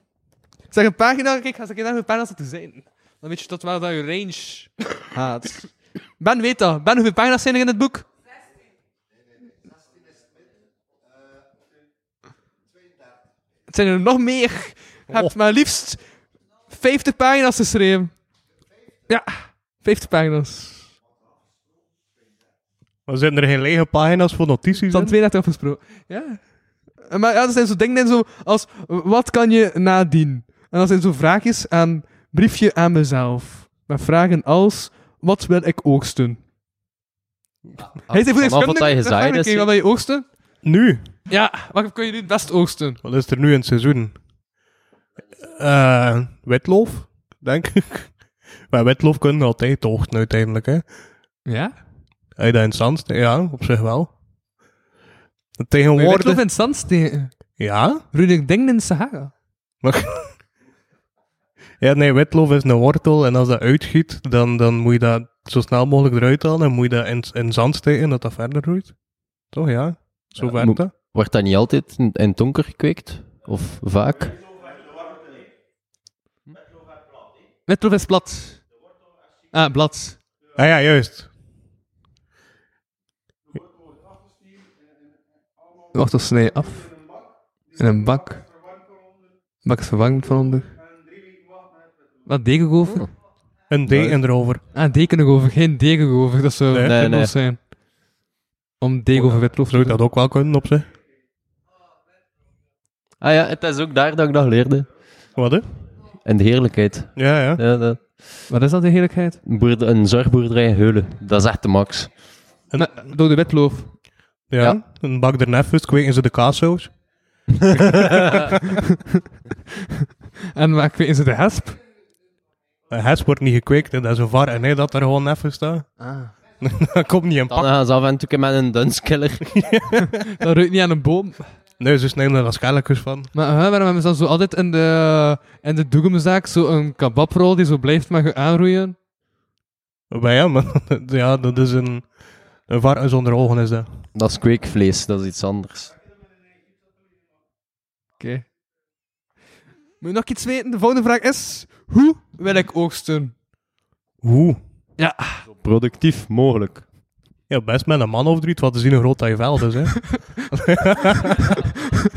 Zeg een pagina. Kijk, ga eens een keer naar hoeveel pagina's dat er zijn. Dan weet je tot waar dat je range gaat. Ben weet dat. Ben, hoeveel pagina's zijn er in het boek? 16. Het zijn er nog meer. Je hebt Oh. maar liefst 50 pagina's geschreven. Ja, 50 pagina's. Maar zijn er geen lege pagina's voor notities Dan in? 32 afgesproken. Ja. Eh, Maar ja, er zijn zo dingen zo als, wat kan je nadien? En dat zijn zo vraagjes aan, briefje aan mezelf. Met vragen als, wat wil ik oogsten? Hij zei voor vanaf wat je gezaaid is. Wat wil je oogsten? Nu? Ja, wat kun je nu het best oogsten? Wat is er nu in het seizoen? Eh witloof, denk ik. Maar witloof kunnen altijd oogsten uiteindelijk, hè. Ja? Als je dat in het zand steekt, ja, op zich wel. Moet je witloof Tegenwoordig... in het zand steken? Ja? Rudig dingen in de Sahara? Maar... Ja, nee, witloof is een wortel en als dat uitgiet, dan, dan moet je dat zo snel mogelijk eruit halen en moet je dat in, in zand steken dat dat verder groeit. Toch, ja? Zo Ja, werkt moet- dat. Wordt dat niet altijd in, in het donker gekweekt? Of vaak? Witloof is blad. Ah, blad. Ah ja, juist. Wacht, of snij je af. In een bak. De bak is verwarmd van onder. Wat, deken over? Een D en erover. Ah, deken over, geen deken over. Dat zou Nee. nee, Nee, nee. zijn. Om deken over witlof te Zou doen. dat ook wel kunnen op zich? Ah ja, het is ook daar dat ik dat leerde. Wat, hè? En de heerlijkheid. Ja, ja. Ja, dat, Wat is dat in heerlijkheid? een, boerder- een zorgboerderij in Heulen. Dat is echt de max. Nou, door de witloof. Ja, Ja. een bak daarnaast is, kweken ze de kaassaus. En waar kweken ze de hesp? Een hesp wordt niet gekweekt, hè, dat is een var en hij dat er gewoon even staat. Ah. dat komt niet in Dan pak. gaan ze af en toe met een dunskiller. Dat ruikt niet aan een boom. Nee, ze snijden er rascalikus van. Maar hè, waarom hebben ze dan zo altijd in de, in de doegemzaak zo'n kebabrol die zo blijft maar aanroeien? Bij ja, maar ja, dat is een... Een varken zonder ogen is dat. Dat is kweekvlees, dat is iets anders. Oké. Moet je nog iets weten? De volgende vraag is: hoe wil ik oogsten? Hoe? Zo productief mogelijk. Ja, best met een man of drie, wat te zien hoe groot dat je veld is, hè.